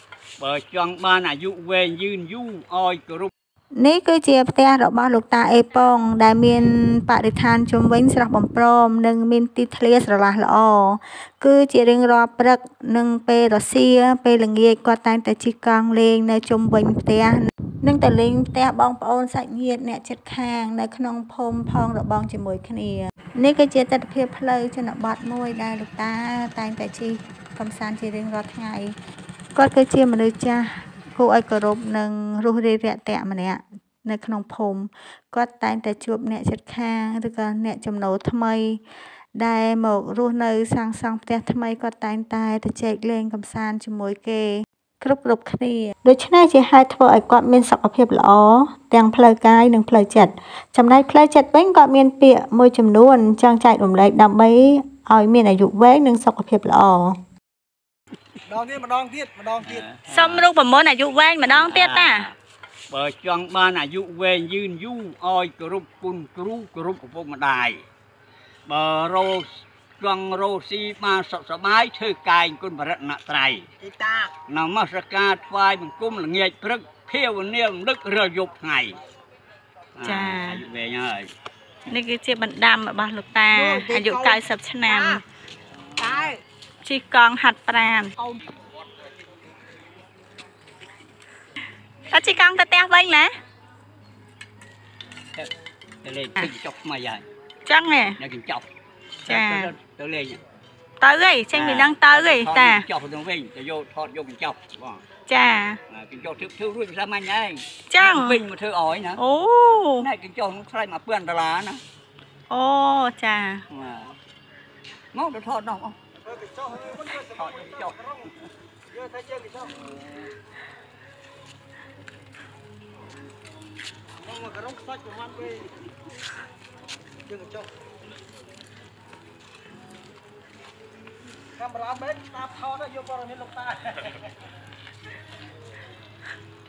បើចង់បានអាយុវែងយឺនយូរឲ្យគោរពនេះគឺជាផ្ទះរបស់លោកតាអេប៉ុងដែលមានបរិស្ថានជុំវិញស្រស់បំព្រម និងមានទីធ្លាស្រឡះល្អគឺជារៀងរាល់ព្រឹកនិងពេលរសៀលពេលល្ងាចគាត់តែងតែជិះកង់លេងនៅជុំវិញផ្ទះនិងទៅលេងផ្ទះបងប្អូនសាច់ញាតិអ្នកជិតខាង នៅក្នុងភូមិផងរបងជាមួយគ្នា នេះគឺជាទស្សនវិជ្ជាផ្លូវជនបទមួយដែលលោកតាតែងតែជិះ កំសាន្តជារៀងរាល់ថ្ងៃគាត់គឺជាមនុស្សចាស់គួរឲ្យគោរពនិងរុះរាយរាក់ទាក់ម្នាក់នៅក្នុងភូមិគាត់តែងតែជួបអ្នកជិតខាងឬក៏អ្នកចំណូលថ្មី ដែលមករស់នៅសាងសង់ផ្ទះថ្មីគាត់តែងតែទៅចែកលេងកម្សាន្តជាមួយគេគ្រប់គ្រប់គ្នាដូច្នេះជាហេតុធ្វើឲ្យគាត់មានសុខភាពល្អទាំងផ្លូវកាយនិងផ្លូវចិត្តចំណែកផ្លូវចិត្តវិញគាត់មានពាក្យមួយចំនួនចង់ចែករំលែកដើម្បីឲ្យមានអាយុវែងនិងសុខភាពល្អម្ដងទៀតម្ដងទៀតម្ដងទៀតសុំរូបមន្តអាយុវែងម្ដងទៀតតាបើចង់បានអាយុវែងយឺនយូរឲ្យគោរពគុណគ្រូគោរពឪពុកម្ដាយបើរោចង់រោស៊ីបានសុខសប្បាយធ្វើកាយគុណបរតនត្រ័យទីតានមស្ការថ្វាយបង្គំល្ងាចព្រឹកភាវនារំលឹករាល់យប់ថ្ងៃអាយុវែងហើយនេះគឺជាបណ្ដាំរបស់លោកតាអាយុ90ឆ្នាំតែ ជិះកង់ហាត់ប្រាណអូនតែជិះកង់ទៅផ្ទះវិញណាទៅលេងទឹកចុកថ្មីហើយចឹងហ៎នៅកញ្ចប់ចាទៅលេងទៅហីចេញពីនឹងទៅហីតាកញ្ចប់ទៅវិញទៅយកថតយកកញ្ចប់បងចាកញ្ចប់ធ្វើធ្វើរួចសាមញ្ញហើយចឹងវិញមកធ្វើអោយណាអូណែកញ្ចប់នោះថ្លៃមក2000ដុល្លារណាអូចាមកទៅថតនោះមក ធ្វើកញ្ចក់ហើយមិនធ្វើថតយកកញ្ចប់យកថាយើងកញ្ចក់មកមកក្រុងខ្សាច់ប្រហែលពេលយើងកញ្ចក់កាមេរ៉ាបេកតាមថតយកព័ត៌មានលោកតា